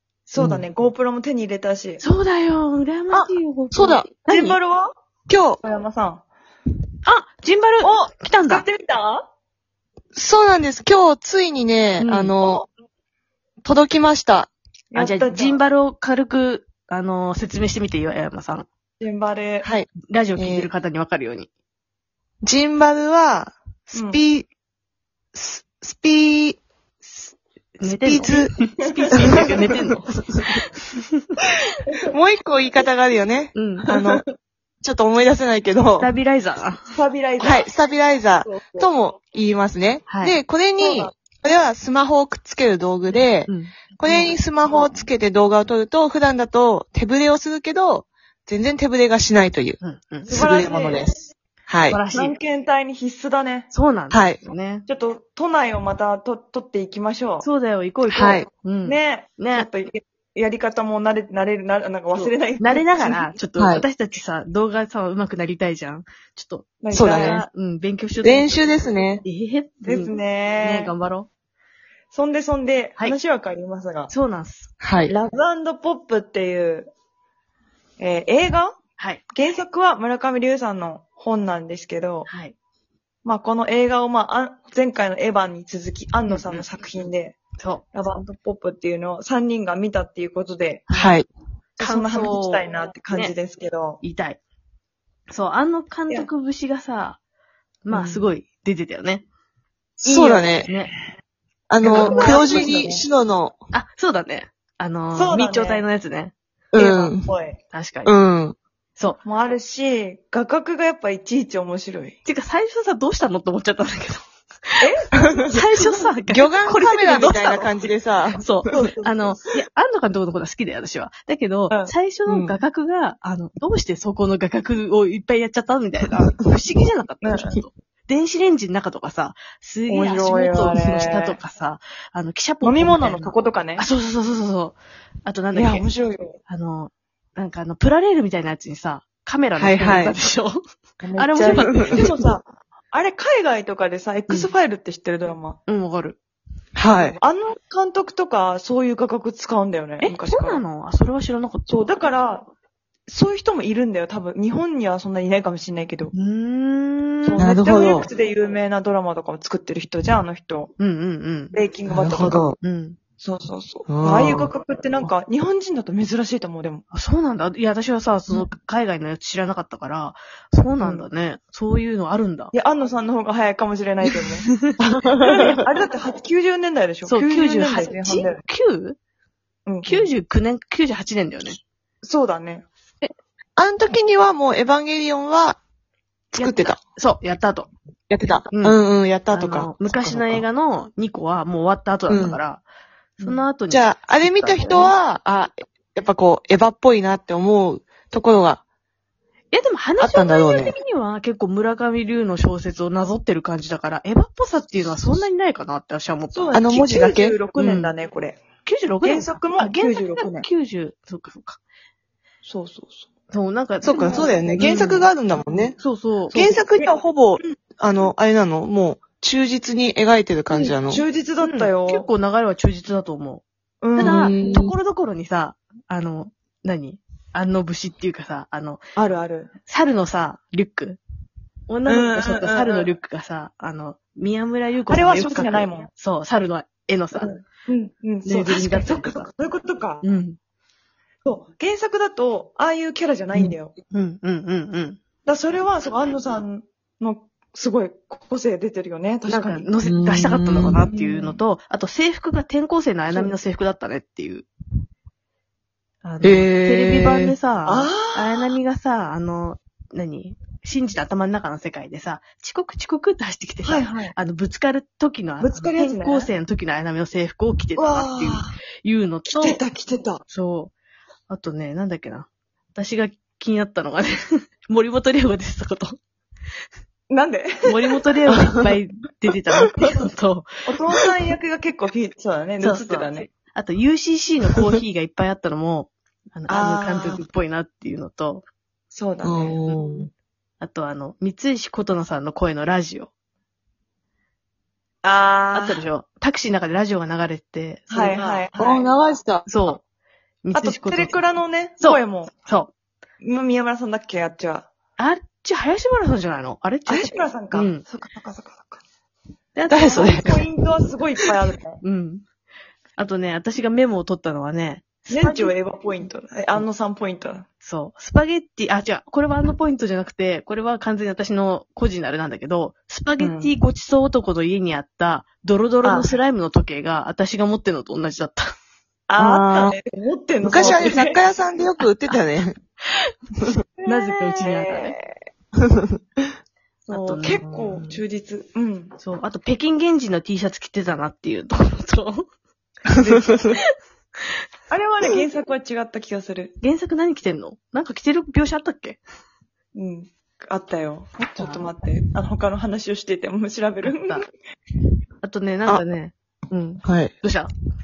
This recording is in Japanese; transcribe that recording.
そうだね、GoPro も手に入れたし。そうだよ、羨ましいよ、そうだ。何ジンバルは今日、小山さん。あ、ジンバルお来たん使っだてみたそうなんです。今日、ついにね、うんあの、届きました。あ、じゃやっあ、たジンバルを軽く、あの、説明してみてよ、岩山さん。ジンバル。はい。ラジオ聞いてる方にわかるように。ジンバルは、スピ、ススピ、ス寝スてんピのズ、スピーチしてるけど寝てんのもう一個言い方があるよね。うん。 あの、ちょっと思い出せないけどス、タビライザーな。スタビライザー。はい、スタビライザそうそうーとも言いますね。はいで、これそうになの、これはスマホをくっつける道具で、うん。これにスマホをつけて動画を撮ると、普段だと手ブレをするけど、全然手ブレがしないという、うん。うん。素素晴ら優しいれものです。はい晴。らしい探。検隊に必須だね。そうなんですよね。ちょっと、都内をまたと、取っていきましょう。そうだよ、行こう行こう。はい。うん。ね。ちょねっ。と、やり方も慣れ、慣れる、な、なんか忘れない。慣れなが ら、ちょっとはい私たちさ、動画さ、上手くなりたいじゃん。ちょっと、慣れなが らそうだね。うん、勉強しようと思って練習ですね。えへですね。。うんね頑張ろそんでそんで、はい話は変わりますう。、がそうなんす。はい。ラブポップっていう、えー映画はい。原作は村上龍さんの本なんですけど、はい。まあこの映画をまああん、前回のエヴァンに続き、安野さんの作品で、そラブポップっていうのを3人が見たっていうことで、はい。う。そんな話したいなって感じね。ですけど、言いたい。そう、あの監督節がさ、まうあんすごい出てたよね。そうだね。ね。あの、なんか黒地に白の、あ、そうだね。あのそうだー、ね密調体のやつね。う映画っん。ぽい。確かに。うん。そう。もあるし、画角がやっぱいちいち面白い。てか最初さ、どうしたのって思っちゃったんだけ ど。え最初さ、魚眼カメラみたいなじ感じでさ、そうそうそう。あの、いや、安野監督のことは好きだよ、私は。だけど、うん最初の画角が、あの、どうしてそこの画角をいっぱいやっちゃったみた いな、不思議じゃなかった、うんちょっと。電子レンジの中とかさ、すげえ面足元白いよの下あれとかさ、あの、記者ポ 飲ップみみたいな物のこことかねあ、。そうそうそうそうそう。あとなんだいや、っけ面、白いよ。あの、なんかあの、プラレールみたいなやつにさ、カメラのはい人がはいいたでし ょ、あれも面白かったでもさ、あれ海外とかでさ、X ファイルって知ってるドラマ。うん、わかる。はい。あの監督とか、そういう画角使うんだよね。え、昔そかうらなのあ、それは知らなかった。そう、だから、そういう人もいるんだよ、多分。日本にはそんなにいないかもしれないけど。うーん。そううんなるほネットどフリックスで有名なドラマとかを作ってる人じゃん、あの人。うんベイキングなバるトルとほか。ど。うん。うん。そうそうそう。うんああいう画角ってなんか、日本人だと珍しいと思う、でも。あ、そうなんだ。いや、私はさ、その、海外のやつ知らなかったから、そうなんだね。そういうのあるんだ。いや、安野さんの方が早いかもしれないけ どね。あれだっては90年代でしょそう、 90年代前半だよね。 98?9?99 うん年、98年だよね。そうだね。あの時にはもうエヴァンゲリオンは作ってた。そう、やった後。やってた。ううんんうん、やったとあかの。昔の映画の2個はもう終わった後だったから、うんその後に。じゃあ、あれ見た人は、あ、やっぱこう、エヴァっぽいなって思うところが、いや、でもあっ話たのんだろう内ね容的には結構村上龍の小説をなぞってる感じだから、エヴァっぽさっていうのはそんなにないかなって私は思った。そうあだね。あの文字だけ96年だね、これ。 96原年。作もあ、原作96年。 90、そうかそうか。そうそうそそう、なんか、そうか、そうだよね。原作があるんだもんね。そうそう。原作にはほぼ、あの、あれなのもう、忠実に描いてる感じなの。う。忠実だったよ。うん結構流れは忠実だと思うう。ん、たうだん、ところどころにさ、あの、何あの節っていうかさ、あの、あるある。猿のさ、リュック。女の子が背負っうんうんうんうたん猿のリュックがさ、あの、宮村優子さんあれはよく描く小説じゃないもん。そう、猿の絵のさ、うん、うん、そぬう、いぐるみ確だかったに。りとそっかかそっか、そういうことか。うん。そう。原作だと、ああいうキャラじゃないんだよ。だかうん、うん、うん、うん。らそれは、そう、安野さんのすごい個性出てるよね。な確んかか、に。のせ、うん出したかったのかなっていうのと、あと制服が転校生のあやなみの制服だったねっていう。あの、へーテレビ版でさ、ああやなみがさ、あの、何信じた頭の中の世界でさ、遅刻遅刻って走ってきてさ、はいはい。あの、ぶつかる時の、あのぶつかるやつね転校生の時のあやなみの制服を着てたなっていうわあ、いうの来と、てた来てた。そう。あとね、なんだっけな。私が気になったのがね、 森本レオが出てた こと。な んで森本レオがいっぱい出てたなって いうのと、お父さん役が結構フィそうだね。映そうってたね。あと UCC のコーヒーがいっぱいあったのも、あの、ああーの監督っぽいなっていうのと、そうだね。うんあとあの、三石琴乃さんの声のラジオ。ああったでしょタクシーの中でラジオが流れてて、そはれいがはいあ、はい。流した。そう。あ三と、石テ琴レ乃クさん。ラのね、そう声も、そう。宮村さんだっけあっちは。あっち、林村さんじゃないのあれあ、吉村さんか。うん。そっかそっかそっかそっ か。であと誰それポイントはすごいいっぱいあるね。うん。あとね、私がメモを取ったのはね、年長エヴァポイントだ。え、安野さんポイントだ。そう、スパゲッティ、あ、違う、これはあのポイントじゃなくて、これは完全に私の個人のあれなんだけど、スパゲッティごちそう男の家にあった、ドロドロのスライムの時計が、私が持ってるのと同じだった。あー、ああーったね。持ってんの昔あれ雑貨屋屋さんでよく売って たね。なぜかうちにあったね。そ あとう、ね結構忠実。うん。そう、あと北京原人の T シャツ着てたなっていうところと、あれはね、原作は違った気がする。原作何着てんのなんか着てる描写あったっけうん。あったよ。ちょっと待って。あの、他の話をしてて、もう調べる。あったあとね、なんかね、うん。はい。どうした